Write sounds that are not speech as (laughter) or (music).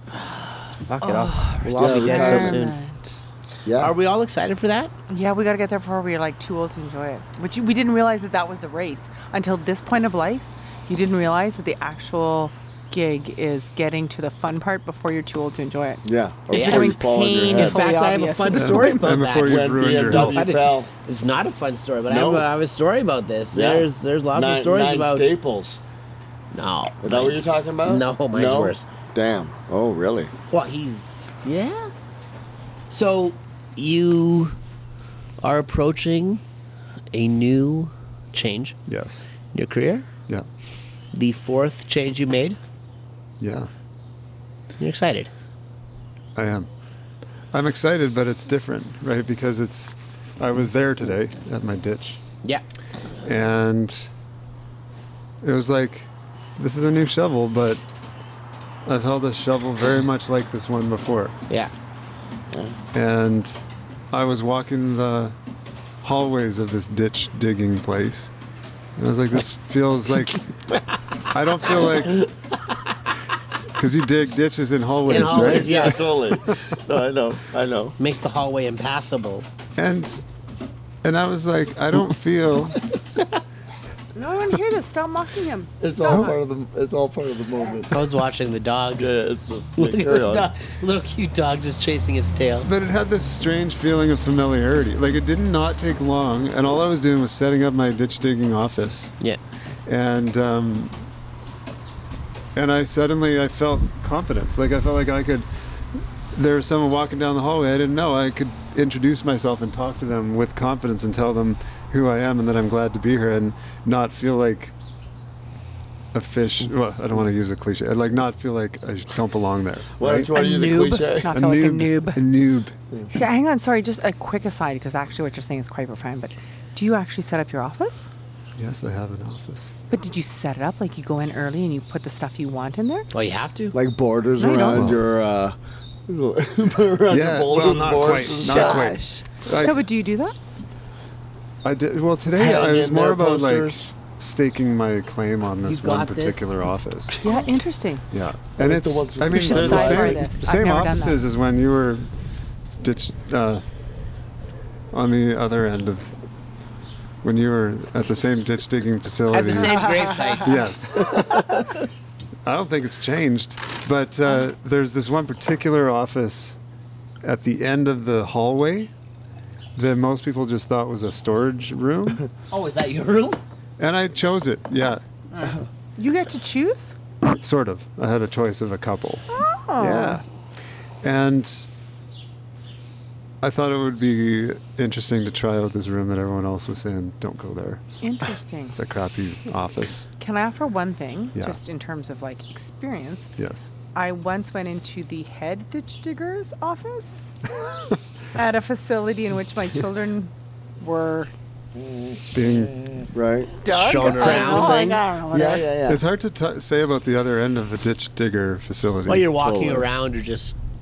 Fuck it all. We'll all be Yeah, dead so retirement. soon. yeah. Are we all excited for that? Yeah, we got to get there before we are like too old to enjoy it. Which you- we didn't realize that that was a race until this point of life. You didn't realize that the actual gig is getting to the fun part before you're too old to enjoy it. Yeah. Or Yes. before you Doing fall on pain In your head. Fully fact, I have a obvious. fun (laughs) story And about before that. you- When Ruined your BMW That is- fell. it's not a fun story, but No. I, have a, I have a story about this. Yeah. There's there's lots Nine- of stories nine about Staples. no. Is that what you're talking about? No, mine's worse. Damn. Oh, really? Well, he's yeah. So you are approaching a new change yes. in your career. Yeah. The fourth change you made. Yeah. You're excited. I am. I'm excited, but it's different, right? Because it's. I was there today at my ditch, Yeah. and it was like, this is a new shovel, but I've held a shovel very much like this one before. Yeah. And I was walking the hallways of this ditch digging place, and I was like, this feels (laughs) like. I don't feel like. Because you dig ditches in hallways, In hallways, right? yeah. Yes. Yeah, (laughs) totally. No, I know. I know. Makes the hallway impassable. and and I was like, I don't feel. No one hear this. Stop mocking him. (laughs) It's all part of the. It's all part of the moment. I was watching the dog. Yeah, it's a, Look yeah, at carry the on. dog. Little cute dog just chasing his tail. But it had this strange feeling of familiarity. Like it did not take long, and all I was doing was setting up my ditch digging office, Yeah. and um, and I suddenly I felt confidence. Like I felt like I could. There was someone walking down the hallway. I didn't know I could introduce myself and talk to them with confidence and tell them who I am and that I'm glad to be here and not feel like a fish. Well, I don't want to use a cliche. Like not feel like I don't belong there. Why don't right? you want A to use a noob. cliche? Not- I feel like a noob. A noob. Yeah, hang on. Sorry, just a quick aside because actually what you're saying is quite profound. But do you actually set up your office? Yes, I have an office. But did you set it up like you go in early and you put the stuff you want in there? Well, you have to. Like borders No, you don't. around your. Uh, (laughs) around your Yeah, boulder well, not boards quite, and not stuff. quite. I, no, but do you do that? I did well today. I Hanging was more their about posters. like staking my claim on this You one got this. particular office. Yeah, interesting. Yeah, and like it's the ones with I the mean shit they're the signs for same, this. I've same never done that. offices as when you were ditch, uh, on the other end of when you were at the same ditch digging facility. At the same grave (laughs) sites. Yes. I don't think it's changed, but uh, there's this one particular office at the end of the hallway that most people just thought was a storage room, Oh, is that your room? and I chose it. Yeah, You get to choose? sort of. I had a choice of a couple. Oh. Yeah, and I thought it would be interesting to try out this room that everyone else was saying, "Don't go there. Interesting. It's a crappy office." Can I offer one thing, Yeah. just in terms of like experience? Yes. I once went into the head ditch digger's office at a facility in which my children were Being, right? dug. Shown I around. don't know, like, I don't know, Yeah, whatever. yeah, yeah. It's hard to t- say about the other end of the ditch digger facility. While you're walking Totally. around, you're just